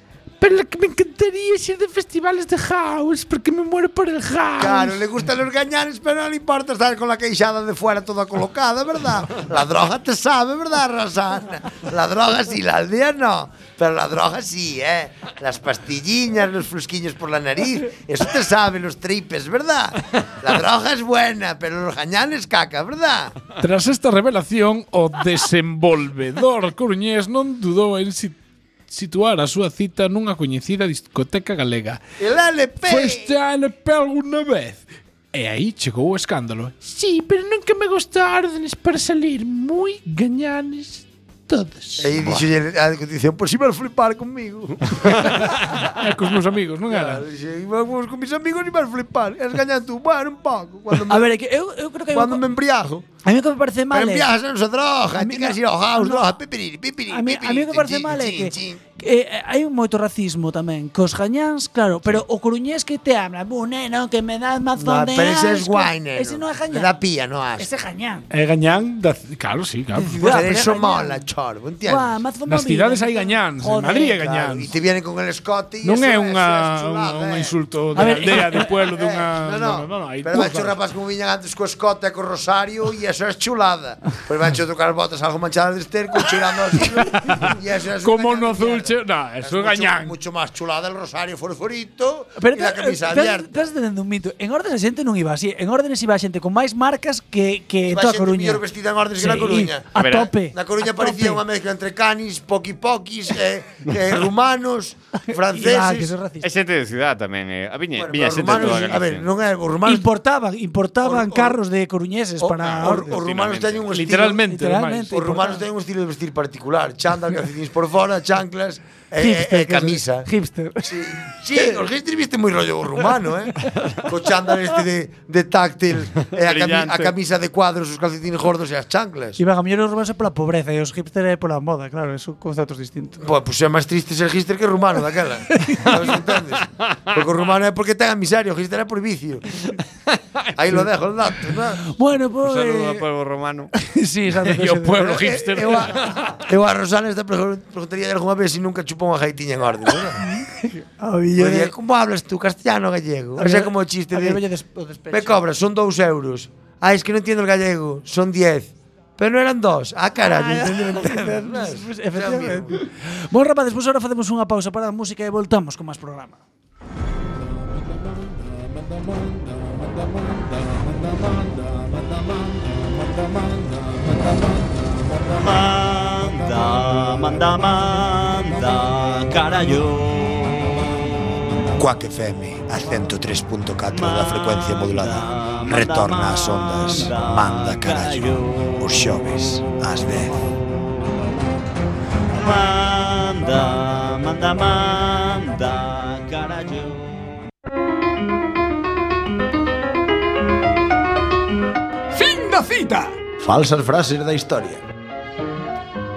Pero lo que me encantaría es ir de festivales de house, porque me muero por el house. Claro, le gustan los gañanes, pero no le importa estar con la queixada de fuera toda colocada, ¿verdad? La droga te sabe, ¿verdad, Rosana? La droga sí, la aldea no. Pero la droga sí, ¿eh? Las pastilliñas, los frusquillos por la nariz, eso te sabe, los tripes, ¿verdad? La droga es buena, pero los gañanes caca, ¿verdad? Tras esta revelación, o desenvolvedor coruñés non dudou en si situar a súa cita nunha coñecida discoteca galega. El LP. Foi estar na pel unha E vez. E aí chegou o escándalo. Sí, pero nunca me gusta órdenes para salir moi gañanes todos. E dixolle a condición, pois iba a flipar comigo. É cos meus amigos, non era? Claro, dixe, vamos con mis amigos e vas flipar. Es gañan tú, bueno, un pouco. Cuando me, A ver, é que eu, eu creo que hai un cuando me co- embriago. a mí o que me parece mal é- Pero embriagas non se droga, A a mí ti no- queres ir ao house, no. droga, pipiriri, pipiriri, A mí, a mí o que parece mal é que, que eh, hai un moito racismo tamén cos gañáns, claro, pero o coruñés que te habla, bu, neno, que me das mazón No, de pero ese es asco". guai, neno. Ese non é gañán. Da pía, no asco. Ese é gañán. É gañán da... Claro, sí, claro. Pues Buah, pero eres so gañán. mala, chorbo, entiendes? Guau, mazón Nas movido, cidades hai mazón- gañáns, en Joder, Madrid hai claro. gañáns. E te vienen con el escote e Non eso- é eso unha chulada, ah, un eh. insulto de A ver, aldea, de pueblo, Eh, dunha... no, no, hai pero dúas vancho barras. rapaz como viñan antes co escote e co rosario e eso é chulada. Pues, Pois vancho tocar botas algo manchadas de esterco chirando así. e eso é Como unha no mierda. dulce... No, eso é mucho- gañán. Mucho máis chulada el rosario forforito Pero eh, e la camisa abierta. Estás entendendo un mito. En órdenes a xente non iba así. En órdenes iba a xente con máis marcas que, que Iba toda xente Coruña. mellor vestida en Ordes que na Coruña. A Verá, tope. Na Coruña a parecía tope. unha mezcla entre canis, poqui-poquis, eh, eh, rumanos, franceses. Ah, que son É racistas. xente de cidade tamén, eh. A viña, Bueno, viña pero xente de toda a rumanos, a Galicia. ver, non é os rumanos. Importaban, importaban O- o- carros de coruñeses o- para o- Ordes. Os rumanos teñen un estilo- Literalmente, ademais. Literalmente. Os rumanos teñen un estilo de vestir particular, chándal, calcetines por fora, chanclas e, e, que e son- camisa. Hipster. Sí, sí, os hipsters viste moi rollo rumano, eh? Co chándal este de, de táctil e a, cami Brillante. a camisa de cuadros, os calcetines gordos e as chanclas. Iba a mellor os rumanos é pola pobreza e os hipster é pola moda, claro, son conceptos distintos. Pois pues é máis triste ser hipster que rumano daquela. Sabes que entendes? Porque o rumano é porque ten a miseria, o hipster é por vicio. Aí lo dejo el dato, ¿no? Bueno, Un pues, pois saludo ao pueblo romano. sí, sabe E o Eh, pueblo hipster. Eu a, eu a Rosana esta pregun- preguntaría algunha vez se nunca chupou unha gaitiña en orden, ¿no? A billo Yo de diría, como hablas tú, castellano o gallego? O sea, como o chiste de... Me cobras, son dous euros. Ah, es que non entiendo el gallego, son 10. Pero non eran dos. Ah, carallo, entendí, entendí, Pues, entendí. efectivamente. Bon, rapaz, despois agora facemos unha pausa para a música e voltamos con máis programa. Manda, manda, manda, carallo. Cuac FM, a 103.4 da frecuencia modulada. Retorna ás ondas, manda carallo, os xoves, ás 10. Manda, manda, manda, carallo. Fin da cita. Falsas frases da historia.